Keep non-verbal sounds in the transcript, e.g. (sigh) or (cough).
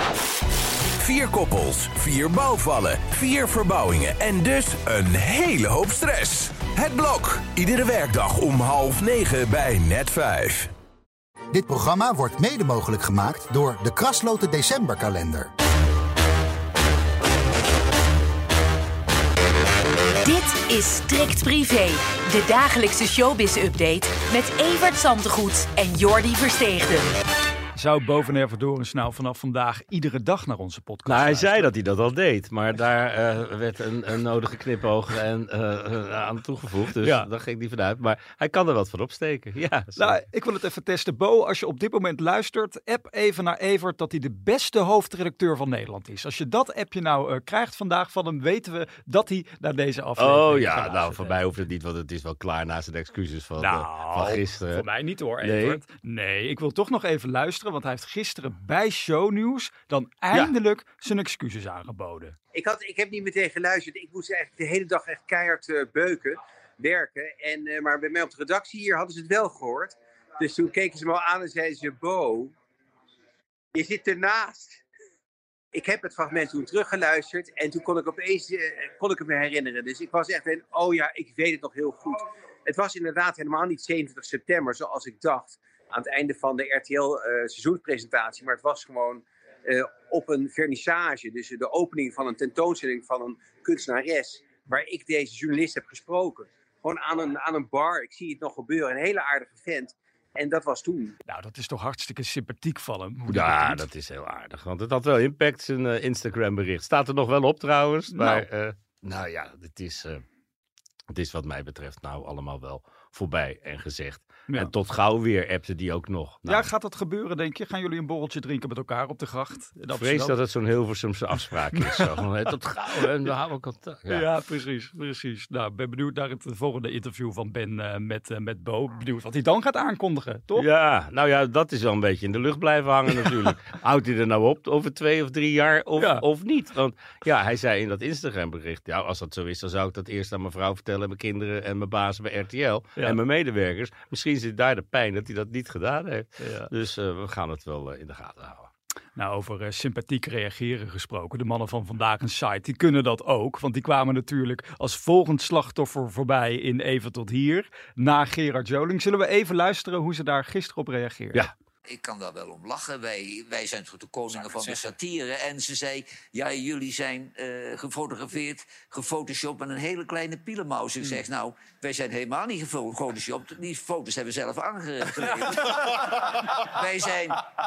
Vier koppels, vier bouwvallen, vier verbouwingen en dus een hele hoop stress. Het blok, iedere werkdag om half negen bij net vijf. Dit programma wordt mede mogelijk gemaakt door de Krasloten Decemberkalender. Dit is Strikt Privé, de dagelijkse showbiz-update met Evert Zantegoed en Jordi Versteegden. Zou Boven Verdoren nou vanaf vandaag iedere dag naar onze podcast Nou, hij luisteren? zei dat hij dat al deed, maar daar eh, werd een, een nodige knipoog en, eh, aan toegevoegd. Dus Ja. daar ging hij vanuit. Maar hij kan er wat van opsteken. Ja, zo. Nou, ik wil het even testen. Bo, als je op dit moment luistert, app even naar Evert dat hij de beste hoofdredacteur van Nederland is. Als je dat appje nou eh, krijgt vandaag van hem, weten we dat hij naar deze aflevering oh ja, nou voor mij hoeft het niet, want het is wel klaar na zijn excuses van, Nou, van gisteren. Voor mij niet hoor, Nee. Evert. Nee, ik wil toch nog even luisteren, want hij heeft gisteren bij Shownieuws dan eindelijk zijn excuses aangeboden. Ik, had, ik heb niet meteen geluisterd. Ik moest eigenlijk de hele dag echt keihard eh, beuken, werken. En, eh, maar bij mij op de redactie hier hadden ze het wel gehoord. Dus toen keken ze me al aan en zeiden ze... Bo, je zit ernaast. Ik heb het fragment toen teruggeluisterd. En toen kon ik opeens eh, kon ik het me herinneren. Dus ik was echt een... Oh ja, ik weet het nog heel goed. Het was inderdaad helemaal niet 27 september zoals ik dacht. Aan het einde van de RTL-seizoenspresentatie. maar het was gewoon eh, op een vernissage. Dus de opening van een tentoonstelling van een kunstenares. Waar ik deze journalist heb gesproken. Gewoon aan een, aan een bar. Ik zie het nog gebeuren. Een hele aardige vent. En dat was toen. Nou, dat is toch hartstikke sympathiek van hem. Hoe Ja, dat is heel aardig. Want het had wel impact, zijn eh, Instagram bericht. Staat er nog wel op trouwens. Maar eh, nou ja, het is, eh, het is wat mij betreft nou allemaal wel voorbij en gezegd. Ja. En tot gauw weer appte die ook nog. Nou, Ja, gaat dat gebeuren, denk je? Gaan jullie een borreltje drinken met elkaar op de gracht? ik vrees dat het zo'n Hilversumse afspraak is. Zo, (laughs) van, eh, tot gauw en we houden contact. Ja. Ja. precies, precies. Nou, ik ben benieuwd naar het volgende interview van Ben eh, met, eh, met Bo. Benieuwd wat hij dan gaat aankondigen, toch? Ja, nou ja, dat is wel een beetje in de lucht blijven hangen (laughs) natuurlijk. Houdt hij er nou op over twee of drie jaar of, Ja. of niet? Want ja, hij zei in dat Instagram bericht, ja, als dat zo is, dan zou ik dat eerst aan mijn vrouw vertellen, mijn kinderen en mijn baas bij RTL en mijn medewerkers. Misschien zit daar de pijn dat hij dat niet gedaan heeft. Ja. Dus eh, we gaan het wel eh, in de gaten houden. Nou, over eh, sympathiek reageren gesproken. De mannen van Vandaag een Site, die kunnen dat ook. Want die kwamen natuurlijk als volgend slachtoffer voorbij in Even tot hier. Na Gerard Joling. Zullen we even luisteren hoe ze daar gisteren op reageerden? Ja. Ik kan daar wel om lachen. Wij, wij zijn toch de koningen van de satire. En ze zei, ja, jullie zijn eh, gefotografeerd, gefotoshopt met een hele kleine pielenmaus. Ik zeg, nou, wij zijn helemaal niet gefo- gefotoshopt. Die foto's hebben we zelf aangeleverd. (laughs) wij zijn